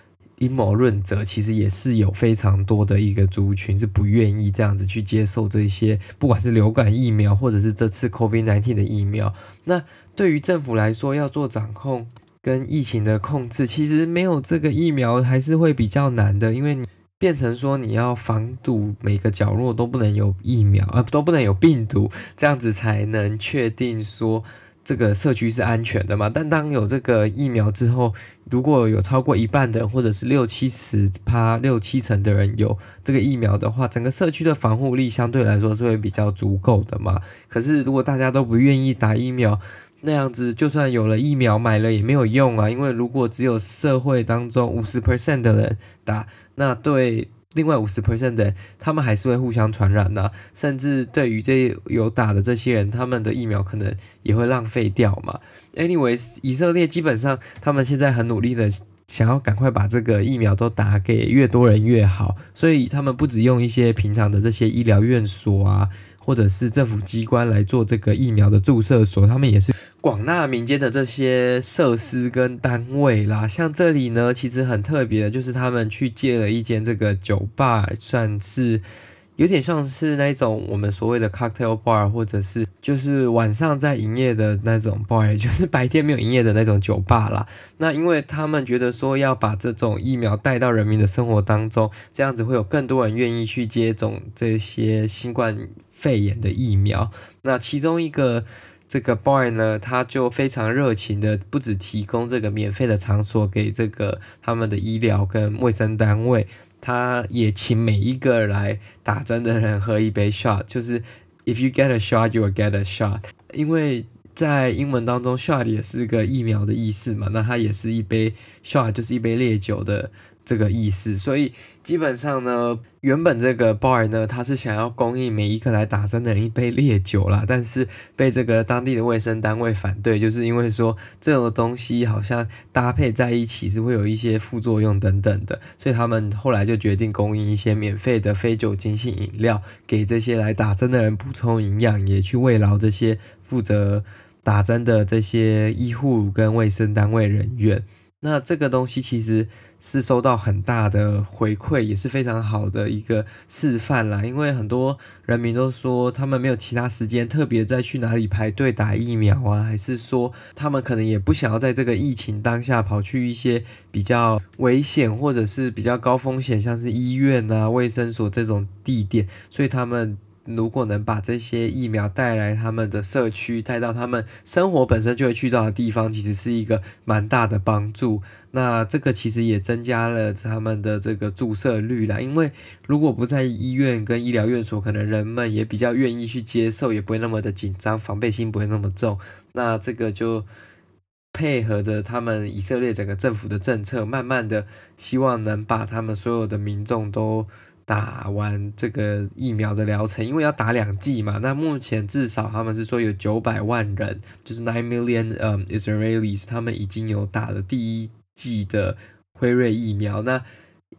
阴谋论者其实也是有非常多的一个族群是不愿意这样子去接受这些，不管是流感疫苗或者是这次 COVID-19 的疫苗。那对于政府来说，要做掌控跟疫情的控制，其实没有这个疫苗还是会比较难的，因为你变成说你要防堵每个角落都不能有疫苗，呃，都不能有病毒，这样子才能确定说。这个社区是安全的嘛？但当有这个疫苗之后，如果有超过一半的人，或者是六七十趴、六七成的人有这个疫苗的话，整个社区的防护力相对来说是会比较足够的嘛。可是如果大家都不愿意打疫苗，那样子就算有了疫苗买了也没有用啊，因为如果只有社会当中五十 percent 的人打，那对。另外五十 percent 的，他们还是会互相传染的，甚至对于这有打的这些人，他们的疫苗可能也会浪费掉嘛。Anyways，以色列基本上他们现在很努力的想要赶快把这个疫苗都打给越多人越好，所以他们不只用一些平常的这些医疗院所啊。或者是政府机关来做这个疫苗的注射所，他们也是那民间的这些设施跟单位啦。像这里呢，其实很特别的，就是他们去借了一间这个酒吧，算是有点像是那种我们所谓的 cocktail bar，或者是就是晚上在营业的那种 bar，就是白天没有营业的那种酒吧啦。那因为他们觉得说要把这种疫苗带到人民的生活当中，这样子会有更多人愿意去接种这些新冠。肺炎的疫苗，那其中一个这个 boy 呢，他就非常热情的，不只提供这个免费的场所给这个他们的医疗跟卫生单位，他也请每一个来打针的人喝一杯 shot，就是 if you get a shot, you will get a shot，因为在英文当中 shot 也是个疫苗的意思嘛，那它也是一杯 shot，就是一杯烈酒的。这个意思，所以基本上呢，原本这个 bar 呢，他是想要供应每一个来打针的人一杯烈酒啦，但是被这个当地的卫生单位反对，就是因为说这种东西好像搭配在一起是会有一些副作用等等的，所以他们后来就决定供应一些免费的非酒精性饮料给这些来打针的人补充营养，也去慰劳这些负责打针的这些医护跟卫生单位人员。那这个东西其实是收到很大的回馈，也是非常好的一个示范啦。因为很多人民都说他们没有其他时间特别再去哪里排队打疫苗啊，还是说他们可能也不想要在这个疫情当下跑去一些比较危险或者是比较高风险，像是医院啊、卫生所这种地点，所以他们。如果能把这些疫苗带来他们的社区，带到他们生活本身就会去到的地方，其实是一个蛮大的帮助。那这个其实也增加了他们的这个注射率啦。因为如果不在医院跟医疗院所，可能人们也比较愿意去接受，也不会那么的紧张，防备心不会那么重。那这个就配合着他们以色列整个政府的政策，慢慢的希望能把他们所有的民众都。打完这个疫苗的疗程，因为要打两剂嘛，那目前至少他们是说有九百万人，就是 nine million 嗯、um, Israelis，他们已经有打了第一剂的辉瑞疫苗，那